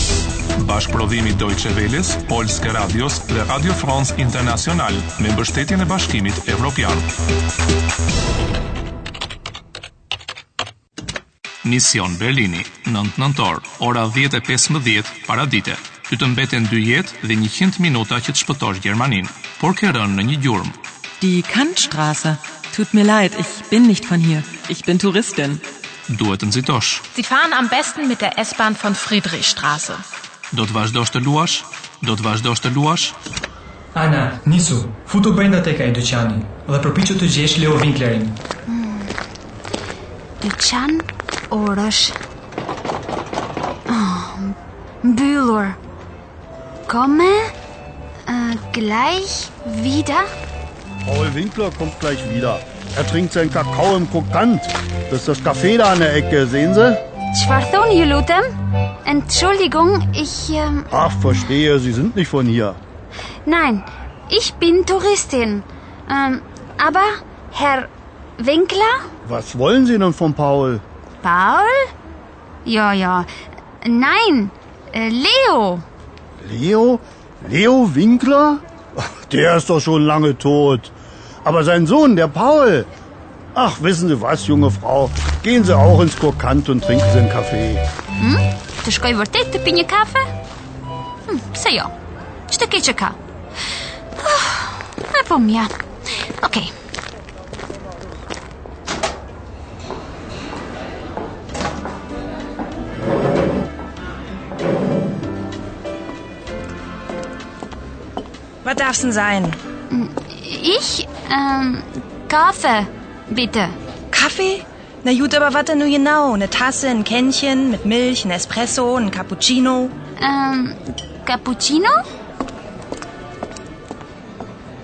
Bashkëprodhimi Deutsche Welles, Polske Radios dhe Radio France International me mbështetjen e Bashkimit Evropian. Mision Berlini, 9 nëntor, ora 10:15 para dite. Ty të mbeten 2 jetë dhe 100 minuta që të shpëtosh Gjermaninë, por ke rënë në një gjurmë. Die Kantstraße. Tut mir leid, ich bin nicht von hier. Ich bin Touristin. Duhet të nxitosh. Sie fahren am besten mit der S-Bahn von Friedrichstraße. Do të vazhdosh të luash? Do të vazhdosh të luash? Ana, nisu, futu brenda tek ai dyqani dhe përpiqu të gjesh Leo Winklerin. Dyqan orësh. Ah, Mbyllur. Komme äh, gleich wieder. Paul Winkler kommt gleich wieder. Er trinkt seinen Kakao im Krokant. Das ist das Café da an der Ecke, sehen Sie? Çfarë thoni ju lutem? Entschuldigung, ich ähm, Ach, verstehe, Sie sind nicht von hier. nein, ich bin Touristin. Ähm, aber Herr Winkler? Was wollen Sie denn von Paul? Paul? Ja, ja. Nein, äh, Leo. Leo? Leo Winkler? Ach, Der ist doch schon lange tot. Aber sein Sohn, der Paul. Ach, wissen Sie was, junge Frau? Gehen Sie auch ins Krokant und trinken Sie einen Kaffee. Të shkoj vërtet të pi një kafe? Hm, pse jo? Ç'të keqe ka? Ah, e po mja. Okej. Was darf's denn sein? Ich ähm Kaffee, bitte. Kaffee? Na gut, aber was denn nun genau? Eine Tasse, ein Kännchen mit Milch, ein Espresso, ein Cappuccino? Ähm Cappuccino?